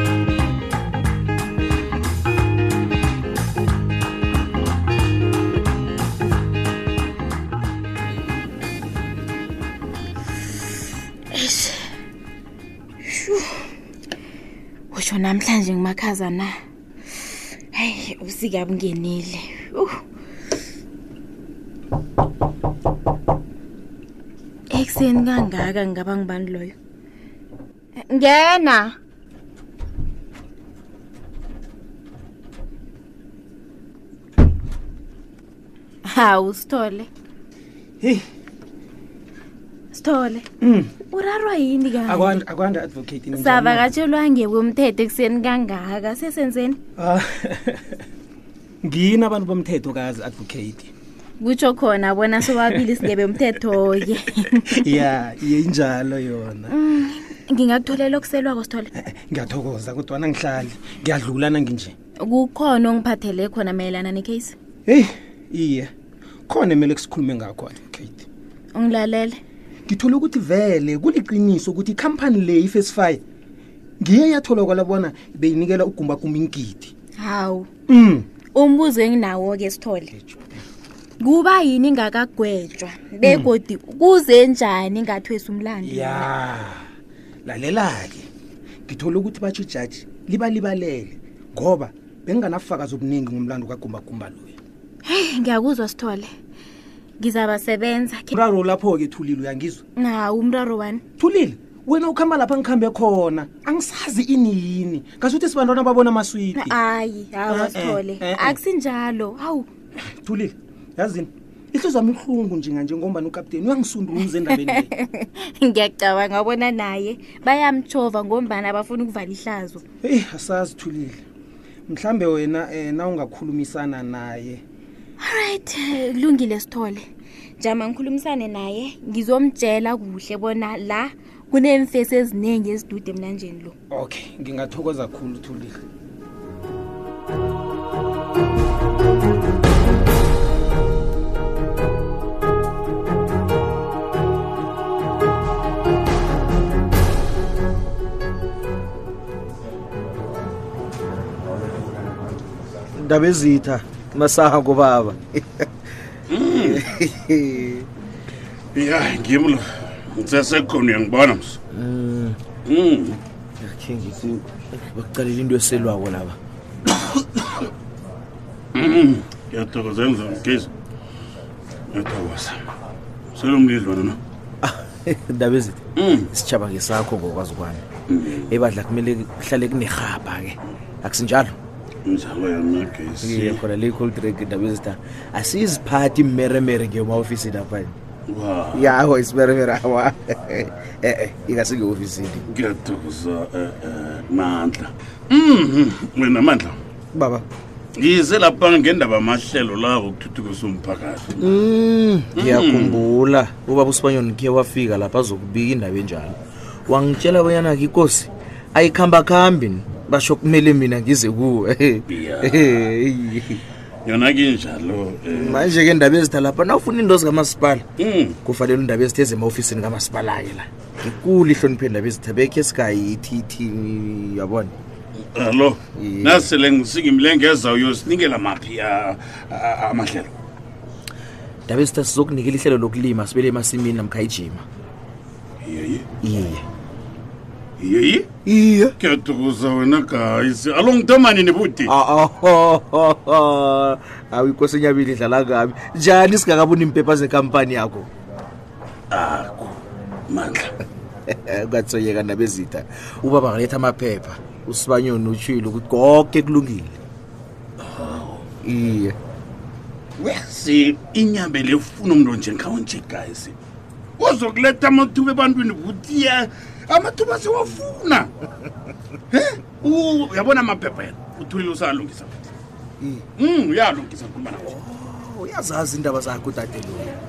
usho namhlanje ngimakhaza na hayi usika bungenile uh. ekuseni kangaka ngingaba ngibani loyo ngena hawu sithole heyi sithole urarwa yini kani akwanda akwanda Ah. advocate ninjani? savakatshelwa ngekomthetho ekuseni kangaka sesenzeni Ah, ngini abantu bomthetho kazi advocate kutsho khona bona sobabili singebe mthetho-ke ya iye injalo yona ngingakutholela okuselwako sithole Eh, ngiyathokoza kodwana ngihlali ngiyadlula nanginje kukhona ongiphathele khona mayelana necase heyi iye khona emele kusikhulume ngakho advocate ungilalele ngithole ukuthi vele kuliqiniso ukuthi ikhampani le ifesify ngiye yatholakala bona beyinikela ugumbagumba ingidi hawu um umbuzo enginawo-ke sithole kuba yini ngakagwetshwa begodi kuze njani ngathwesa umlando ya lalela-ke ngithole ukuthi batsho ijaji libalibalele ngoba benginganafakazi obuningi ngomlando kagumbagumba loyo heyi ngiyakuzwa sithole ngizabasebenza uraro lapho-ke thulile uyangizwa naw umraro wani thulile wena ukuhamba lapha ngikhambe khona angisazi iniyini ngasuthi sibantwana babona amaswidi hayi Eh, eh, hawa sithole eh, eh. akusinjalo hawu thulile yazini ihliziyo yami ihlungu njenganje ngombani ukapteni uyangisunduluza endabeni le ngiyacabanga abona naye bayamtshova ngombani abafuna ukuvala ihlazo eyi asazi thulile mhlambe wena um na ungakhulumisana naye right eh, kulungile sithole jama ngikhulumisane naye ngizomtshela kuhle bona la kuneemfesi eziningi ezidude emnanjeni lo okay ngingathokoza khulu thulile indaba ezitha masaha kobaba ya ngim lo ngisesekhona uyangibona ms um akhe ngithi bakucalela into eselwako laba ngiyathokoza emzana gezi ngiyathokoza selomlidlwana no Ah, indaba ezitha um isitshaba ngesakho ngokwazi kwami ebadla kumele kuhlale kunerhapha-ke akusinjalo injalo yami yagezi Iye, khona le cold drink indaba ezitha asiyiziphathi imeremere ngeyoma-ofisini aphani wa yawo isimeremere awa e-e ingasingeofisini ngiyathokoza euh, um mandla um wena mandla baba ngize lapha ngendaba amahlelo lako okuthuthukisa umphakathi Mm, ngiyakhumbula ubaba usibanyoni khe wafika lapha azokubika indaba enjalo wangitshela bonyana-ke ikosi ayikhambakhambi basho kumele mina ngize kuwe Ya. Hey. yona kinjalo um manje-ke indaba ezitha lapha nawufuna iinto zikamasipala um kufanele indaba ezithe zema-ofisini kamasipala-ke la ikulu ihloniphe indaba ezitha bekhe singayithi yabona alo Iye. nasele ngisika imilengeza uyosinikela maphi ah, ah, amahlelo indaba ezitha sizokunikela ihlelo lokulima sibele emasimini namkhayijima yeyi iye yeyi iye kuyathokoza wena guys alo ngitomanini buti Ah. ahohoho ah, awu ikosi enyabili idlala kabi njani singakaboni impepha zekampani yakho akho mandla katsoyeka nabezitha ubaba ngaletha amaphepha usibanyoni utshile ukuthi konke kulungile iye wesi inyambe le funa umntu njengkhawo nje guys ozokuletha amathuba ebantwini buti ya amathuba sewafuna Eh, uyabona amaphepha yena uthulile usalungisa um uyalungisa nkuluma nawo uyazazi iindaba zakho udade loyo